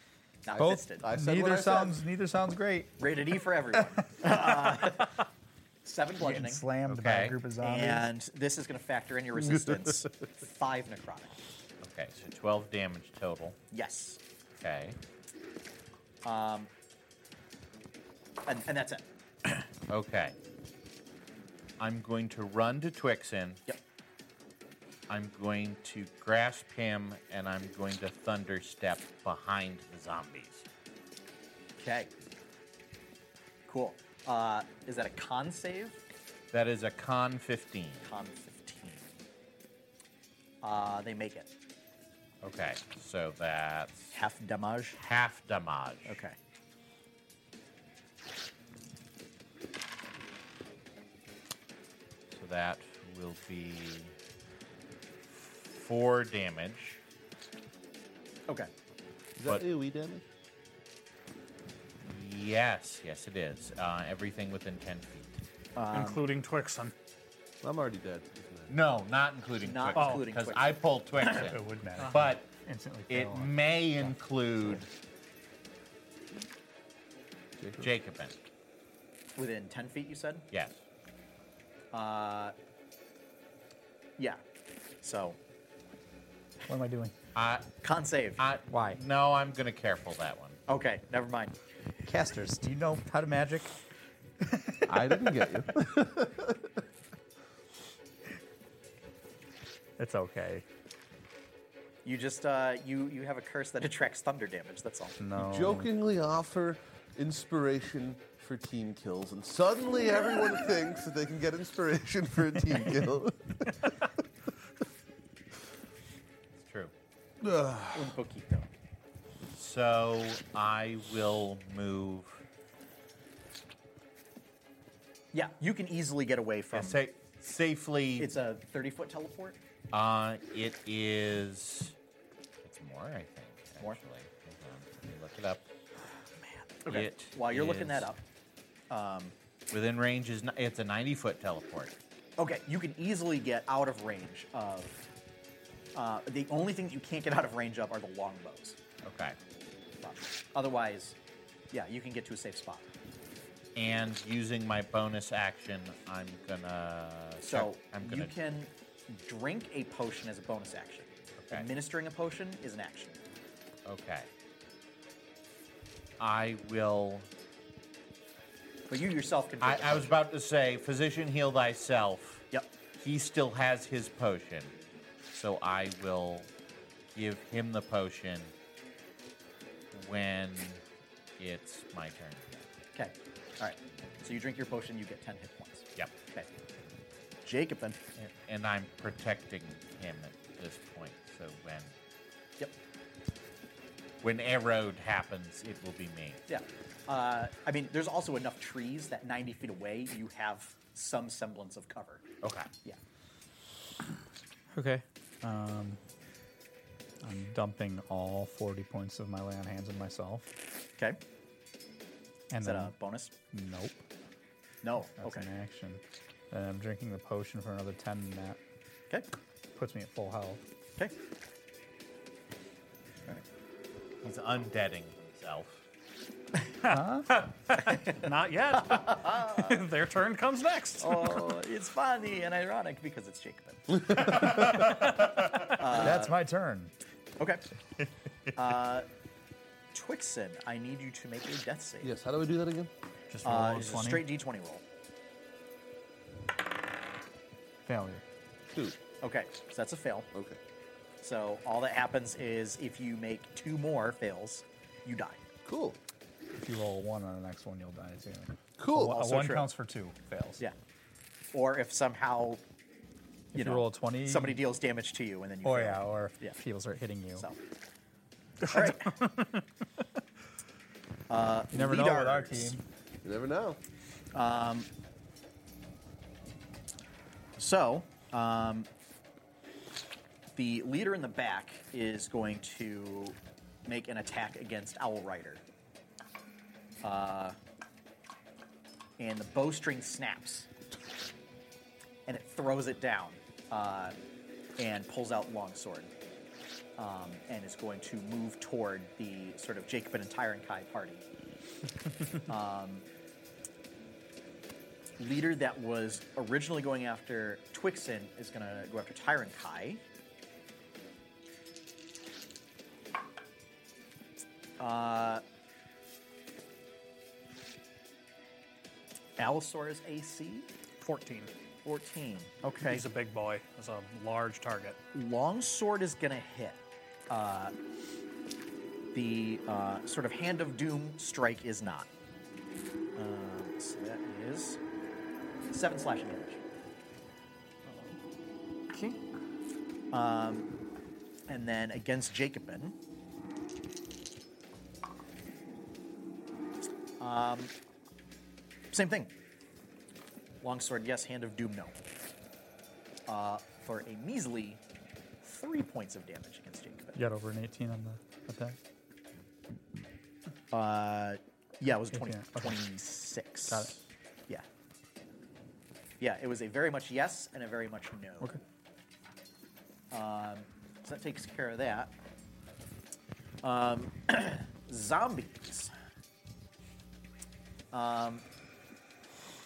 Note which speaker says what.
Speaker 1: Not
Speaker 2: Both-
Speaker 1: fisted.
Speaker 3: I said what I
Speaker 2: Neither
Speaker 3: said.
Speaker 2: sounds neither sounds great.
Speaker 1: Rated E for everyone. uh, seven
Speaker 2: Getting
Speaker 1: bludgeoning.
Speaker 2: slammed by
Speaker 4: Okay.
Speaker 2: a group of zombies.
Speaker 1: And this is going to factor in your resistance. Five necrotic.
Speaker 4: Okay, so 12 damage total.
Speaker 1: Yes.
Speaker 4: Okay.
Speaker 1: And, and that's it.
Speaker 4: Okay. I'm going to run to Twixen.
Speaker 1: Yep.
Speaker 4: I'm going to grasp him, and I'm going to thunder step behind the zombies.
Speaker 1: Okay. Cool. Uh, is that a con save?
Speaker 4: That is a con 15.
Speaker 1: Con 15. Uh, they make it.
Speaker 4: Okay, so that's
Speaker 1: Half damage.
Speaker 4: half damage.
Speaker 1: Okay.
Speaker 4: So that will be four damage.
Speaker 1: Okay.
Speaker 3: Is
Speaker 4: But-
Speaker 3: that AoE damage?
Speaker 4: Yes, yes, it is. Uh, everything within 10 feet.
Speaker 1: um,
Speaker 5: including Twixen.
Speaker 3: I'm already dead. so it doesn't matter.
Speaker 4: No, not including
Speaker 1: Not
Speaker 4: Twixen.
Speaker 1: including
Speaker 4: Because
Speaker 1: Twixen.
Speaker 4: I pulled Twixen.
Speaker 2: It would matter.
Speaker 4: But
Speaker 2: Instantly
Speaker 4: it
Speaker 2: fell on.
Speaker 4: may include
Speaker 3: Jacob.
Speaker 4: Jacobin.
Speaker 1: Within 10 feet, you said?
Speaker 4: Yes.
Speaker 1: Uh, yeah. So,
Speaker 2: What am I doing?
Speaker 4: I,
Speaker 1: con save.
Speaker 4: I,
Speaker 2: Why?
Speaker 4: No, I'm going to careful that one.
Speaker 1: Okay, never mind.
Speaker 2: Casters, do you know how to magic?
Speaker 3: I didn't get you.
Speaker 2: It's okay.
Speaker 1: You just uh, you you have a curse that attracts thunder damage. That's all.
Speaker 2: No.
Speaker 3: Jokingly offer inspiration for team kills, and suddenly everyone thinks that they can get inspiration for a team kill.
Speaker 4: It's true.
Speaker 1: Un poquito.
Speaker 4: So I will move.
Speaker 1: Yeah, you can easily get away from.
Speaker 4: sa- safely.
Speaker 1: It's a 30 foot teleport.
Speaker 4: Uh, it is. It's more, I think. Actually.
Speaker 1: More?
Speaker 4: Hold on. Let me look it up.
Speaker 1: Man. Okay.
Speaker 4: It
Speaker 1: While you're looking
Speaker 4: is-
Speaker 1: that up,
Speaker 4: Within range is n- it's a 90 foot teleport.
Speaker 1: okay, you can easily get out of range of. Uh, the only thing that you can't get out of range of are the longbows.
Speaker 4: Okay.
Speaker 1: But Otherwise, yeah, you can get to a safe spot.
Speaker 4: And using my bonus action, I'm gonna.
Speaker 1: So
Speaker 4: check- I'm gonna.
Speaker 1: you can drink a potion as a bonus action.
Speaker 4: Okay.
Speaker 1: Administering a potion is an action.
Speaker 4: Okay. I will.
Speaker 1: But you yourself can.
Speaker 4: I,
Speaker 1: drink a
Speaker 4: I was
Speaker 1: potion.
Speaker 4: about to say, physician, heal thyself.
Speaker 1: Yep.
Speaker 4: He still has his potion, so I will give him the potion when it's my turn.
Speaker 1: Okay. All right. So you drink your potion, you get ten hit points.
Speaker 4: Yep.
Speaker 1: Okay. Jacob then.
Speaker 4: And- And I'm protecting him at this point, so when
Speaker 1: Yep.
Speaker 4: when erode happens, it will be me.
Speaker 1: Yeah. Uh, I mean, there's also enough trees that 90 feet away you have some semblance of cover.
Speaker 4: Okay.
Speaker 1: Yeah.
Speaker 2: Okay. Um, I'm dumping all 40 points of my lay on hands on myself.
Speaker 1: Okay.
Speaker 2: And
Speaker 1: Is that
Speaker 2: then,
Speaker 4: Mm-hmm.
Speaker 1: a bonus?
Speaker 2: nope.
Speaker 1: No.
Speaker 2: That's
Speaker 1: okay.
Speaker 2: an action. And I'm drinking the potion for another 10 and that
Speaker 1: Okay.
Speaker 2: puts me at full health.
Speaker 1: Okay.
Speaker 4: He's undeading himself.
Speaker 5: Not yet. Their turn comes next.
Speaker 1: Oh, it's funny and ironic because it's Jacob. Uh,
Speaker 2: That's my turn.
Speaker 1: Okay. Uh, Twixen, I need you to make a death save.
Speaker 3: Yes, how do we do that again?
Speaker 2: Just roll
Speaker 1: Uh,
Speaker 2: a
Speaker 1: it's a
Speaker 2: 20.
Speaker 1: straight d20 roll.
Speaker 2: failure.
Speaker 3: Two.
Speaker 1: Okay, so that's a fail.
Speaker 3: Okay.
Speaker 1: So all that happens is if you make two more fails, you die.
Speaker 3: Cool.
Speaker 2: If you roll a one on the next one, you'll die too.
Speaker 3: Cool.
Speaker 2: A one- A,
Speaker 1: Also
Speaker 2: one
Speaker 1: true.
Speaker 2: counts for two fails.
Speaker 1: Yeah. Or if somehow
Speaker 2: If you,
Speaker 1: know,
Speaker 2: roll a 20.
Speaker 1: somebody deals damage to you and then you
Speaker 2: Oh,
Speaker 1: fail.
Speaker 2: yeah, or
Speaker 1: Yeah.
Speaker 2: heals are hitting you.
Speaker 1: So. All right.
Speaker 2: you never know with our
Speaker 1: leaders.
Speaker 2: team.
Speaker 3: You never know.
Speaker 1: So, um, the leader in the back is going to make an attack against Owl Rider. Uh, and the bowstring snaps. And it throws it down uh, and pulls out Longsword. Um, and is going to move toward the sort of Jacob and Tyron Kai party. leader that was originally going after Twixen is going to go after Tyron Kai. Uh, Allosaurus AC
Speaker 5: 14.
Speaker 1: 14. Okay.
Speaker 5: He's a big boy. He's a large target.
Speaker 1: Longsword is going to hit. Uh, the uh, sort of Hand of Doom strike is not. Um, so that is seven slashing damage.
Speaker 5: Okay.
Speaker 1: Um, And then against Jacobin. Um, same thing. Longsword, yes. Hand of Doom, no. Uh, for a measly three points of damage against Jacobin.
Speaker 2: You got over an 18 on the attack.
Speaker 1: Uh, yeah, it was 20,
Speaker 2: yeah, okay.
Speaker 1: 26.
Speaker 2: Got it.
Speaker 1: Yeah. Yeah, it was a very much yes and a very much no. Okay. Um, so that takes care of that. Um, zombies. Um,